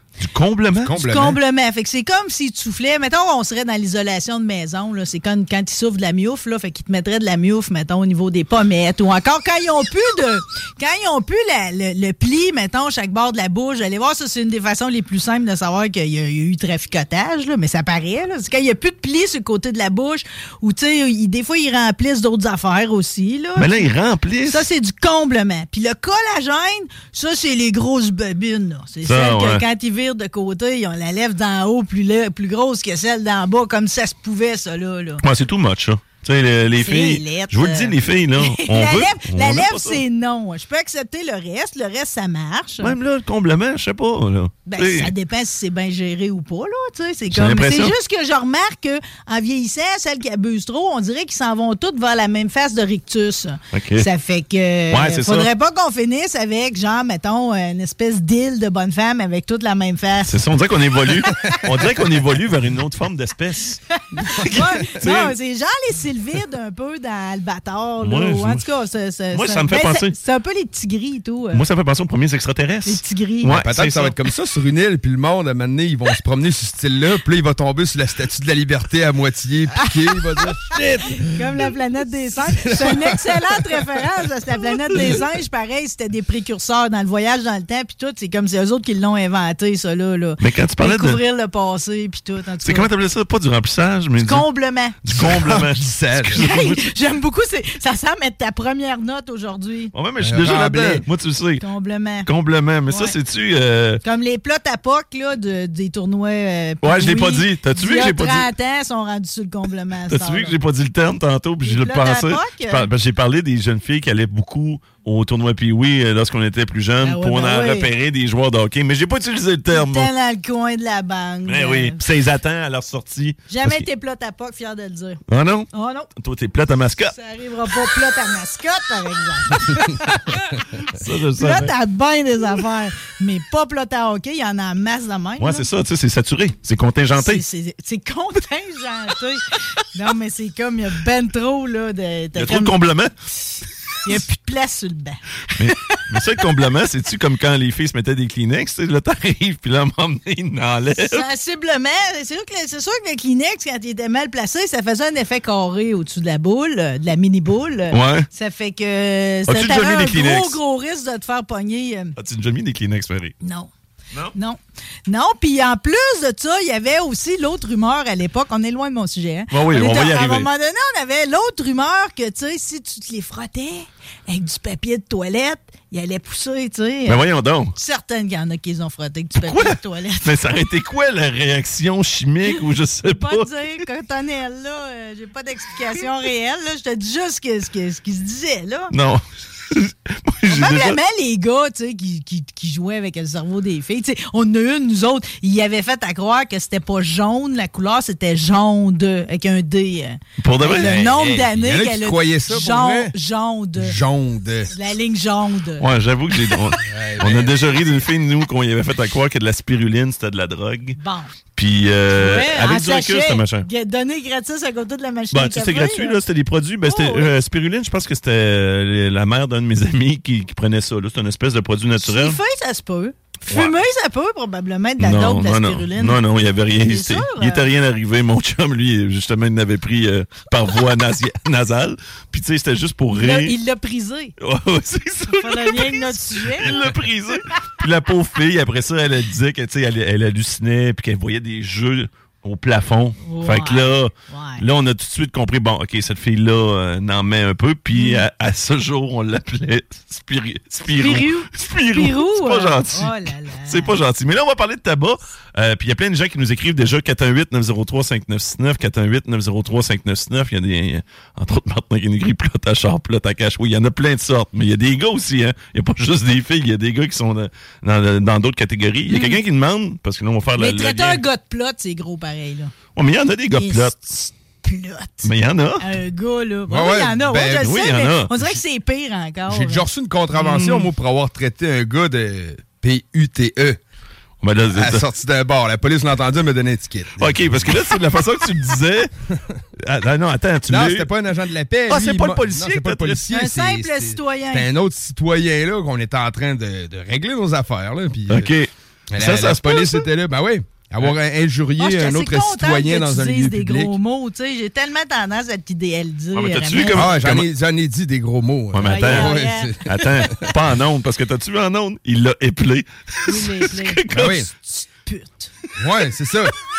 Du comblement? Du comblement. Fait que c'est comme si tu soufflais. Mettons, on serait dans l'isolation de maison, là. C'est comme quand ils souffrent de la miouf, là. Fait qu'ils te mettraient de la miouf, mettons, au niveau des pommettes. Ou encore quand ils ont plus de. Quand ils ont plus la- le, le pli, mettons, chaque bord de la bouche. Allez voir, ça, c'est une des façons les plus simples de savoir qu'il y, a il y a eu traficotage, là. Mais ça paraît, là. C'est quand il y a plus de pli sur le côté de la bouche. Ou, tu sais, il- des fois, ils remplissent d'autres affaires aussi, là. Mais là, ils remplissent. Ça, c'est du comblement. Puis le collagène, ça, c'est les grosses bobines. là. C'est Ça, celles que ouais. quand ils virent de côté, ils ont la lèvre d'en haut plus, la- plus grosse que celle d'en bas, comme ça se pouvait, ça, là. là. Ouais, c'est too much, ça. Tu sais, le- les C'est filles. laid, je vous le euh. dis, les filles, là. On la veut, lèvre, on la aime lèvre, pas ça. c'est non. Je peux accepter le reste. Le reste, ça marche. Même là, le comblement, je sais pas, là. Ben, Tu sais, ça dépend si c'est bien géré ou pas, là. tu sais, C'est comme. C'est l'impression. juste que je remarque qu'en vieillissant, celles qui abusent trop, on dirait qu'ils s'en vont toutes vers la même face de rictus. OK. Ça fait que. Ouais, c'est faudrait ça. pas qu'on finisse avec, genre, mettons, une espèce d'île de bonne femme avec toute la même face. c'est ça, on dirait qu'on évolue. on dirait qu'on évolue vers une autre forme d'espèce. Ouais, C'est- non, c'est genre les Sylvides un peu dans Albator, là. Ouais, ou en moi- tout cas, c'est- c'est- moi, c'est- ça me fait ben, penser. c'est- C'est un peu les petits gris et tout. euh, Moi, ça me fait penser aux premiers extraterrestres. les petits gris. Ouais, Peut-être c'est que ça va être comme ça sur une île, puis le monde, à un moment donné, ils vont se promener sur ce style-là, puis là, il va tomber sur la statue de la liberté à moitié piquée, il va dire shit! Comme la planète des singes. C'est une excellente référence parce que la planète des singes, pareil, c'était des précurseurs dans le voyage dans le temps, puis tout. C'est comme c'est eux autres qui l'ont inventé, ça, là. là. Mais quand tu parlais de- Découvrir le passé, puis tout. en tout C'est cas. comment t'appelais ça? Pas du remplissage, mais. Du, Comblement. du comblement. Remplissage. Hey, Excusez-moi. J'aime beaucoup, c'est- ça semble être ta première note aujourd'hui. Ouais, mais je suis Un déjà remblai. là-dedans. Moi, tu le sais. Comblement. Comblement. Mais ça, Ouais. c'est-tu. euh, Comme les plots à POC, là, de- des tournois. euh, Ouais, je l'ai pas Pee-wee, dit. T'as-tu vu d'il y que a j'ai pas dit? 30 ans sont rendus sur le comblement. à cette T'as-tu vu heure-là. que j'ai pas dit le terme tantôt, puis je le Là, t'as pensais? pas que- Je par- ben, J'ai parlé des jeunes filles qui allaient beaucoup au tournoi Pee-Wee euh, lorsqu'on était plus jeunes Ben ouais, pour ben en ouais. repérer des joueurs de hockey, mais j'ai pas utilisé le terme. T'es moi. dans le coin de la banque. Ben oui, puis ça les attend à leur sortie. Jamais Parce que- été plot à POC, fier de le dire. Ah non? Oh non. Toi, t'es plate à mascotte. Ça arrivera pas plate à mascotte, par exemple. Ça, je le savais. plate à bien des affaires, mais pas plate à hockey. Il y en a en masse de même. Ouais, là. c'est ça, tu sais, c'est saturé, c'est contingenté. C'est- C'est c'est contingenté. non, mais c'est comme, il y a ben trop, là. De, Il y a trop de comblements. Il n'y a plus de place sur le banc. Mais, mais ça, le comblement, c'est-tu comme quand les filles se mettaient des Kleenex? tu sais, Là, t'arrives, puis là, à un moment donné, ils n'enlèvent. Sensiblement, c'est sûr, que le- c'est sûr que le Kleenex, quand il était mal placé, ça faisait un effet carré au-dessus de la boule, euh, de la mini-boule. Ouais. Ça fait que euh, ça As-tu déjà mis t'avait des un Kleenex? gros, gros risque de te faire pogner. euh, As-tu déjà mis des Kleenex, Ferré? Non. Non? Non. Non, puis en plus de ça, il y avait aussi l'autre rumeur à l'époque. On est loin de mon sujet. hein? Ouais, oui, on était- va y à arriver. un moment donné, on avait l'autre rumeur que, tu sais, si tu te les frottais avec du papier de toilette, il allait pousser, tu sais. Mais Ben voyons donc. Certaines qu'il y en a qui les ont frottés avec du papier Quoi? de toilette. Mais ça aurait été quoi la réaction chimique ou je sais peux pas? pas dire cotonnelle, là. euh, J'ai pas d'explication réelle, là. Je te dis juste ce que- ce que- ce qui se disait, là. Non. Moi, j'ai déjà- Probablement les gars, tu sais, qui, qui- qui jouaient avec le cerveau des filles. Tu sais, on en a une, nous autres, ils avaient fait à croire que c'était pas jaune, la couleur, c'était jaune de, avec un D. euh. Pour de vrai? Le Hey, nombre hey, d'années y en a qui qu'elle a croyaient ça, pour jaune, vrai. jaune de. Jaune de. La ligne jaune de. Ouais, j'avoue que j'ai. On, on a déjà ri d'une fille, nous, qu'on y avait fait à croire que de la spiruline, c'était de la drogue. Bon. Puis, euh, Ouais, en avec du recul, sachet, c'était machin. ga- Donné gratis à côté de la machine. Bah, à tu sais, c'était café, gratuit, là. C'était des produits. Ben, c'était, Oh, ouais. euh, spiruline, je pense que c'était euh, la mère d'un de mes amis qui, qui prenait ça. Là. C'est une espèce de produit naturel. Sniffer, ça se peut. Fumer, ça peut probablement être de la dope, Non, de la non, non, spiruline. non, non, il n'y avait rien. T'es C'était- sûr, il n'était euh? rien arrivé. Mon chum, lui, justement, il n'avait pris euh, par voie nasi- nasale. Puis, tu sais, c'était juste pour Il rire. l'a- Il l'a prisé. Ouais, ouais, c'est ça. Pour le lien avec notre sujet. Elle l'a prisé. Puis la pauvre fille, après ça, elle disait que, tu sais, elle, elle hallucinait puis qu'elle voyait des jeux au plafond. Fait que là, Ouais. là, on a tout de suite compris, bon, OK, cette fille-là euh, n'en met un peu. Puis Mm. à, à ce jour, on l'appelait Spirou. Spirou. Spirou. Spirou. Spirou, C'est pas euh, gentil. oh là là. C'est pas gentil. Mais là, on va parler de tabac. Euh, puis il y a plein de gens qui nous écrivent déjà 418-903-5969, 418-903-5969. Il y a des, entre autres, Martin Guinigri, Plot à Char, Plot à Cache. Oui, il y en a plein de sortes. Mais il y a des gars aussi. hein. Il n'y a pas juste des filles. Il y a des gars qui sont dans- dans dans d'autres catégories. Il y a quelqu'un qui demande, parce que là, on va faire Mais le, le traiter lien. un gars de plot, c'est gros pareil, là. Ouais, mais il y en a des gars plot. Est-ce que tu plottes? Mais il y en a. Un gars, là. Ouais, Ouais, oui, ouais, il y en a. ouais, ben je le oui, sais, il y en mais a. on dirait que c'est pire encore. J'ai déjà reçu une Mm. contravention, moi, pour avoir traité un gars de P-U-T-E Ben là, à c'est- E la sortie d'un bar. La police l'a entendu, elle m'a donné une étiquette. OK, parce que là, c'est de la façon que tu le disais. Ah, ah, non, attends, tu Non, l'as eu. c'était pas un agent de la paix. Ah, lui, c'est il pas le m'a- policier Non, c'est que pas le t'as traité. policier. Un c'est- simple c'est- citoyen. C'est un autre citoyen, là, qu'on était en train de, de régler nos affaires, là. Puis, OK. euh, La, Ça, ça la se peut, police ça? était là. Ben oui. Avoir un- injurié Moi, Ah, je suis un assez autre contente citoyen que dans tu un dises lieu des public. gros mots, tu sais. J'ai tellement tendance à t'idéaliser. Ouais, mais t'as-tu vu Ramel. comment- Ah, j'en ai, j'en ai dit des gros mots. Ouais, mais hein. attends. Ouais, Yeah, yeah. c'est- Attends, pas en onde, parce que t'as-tu vu en onde? Il l'a éplé. Il est plein. Ben oui. Pute. Ouais, c'est ça.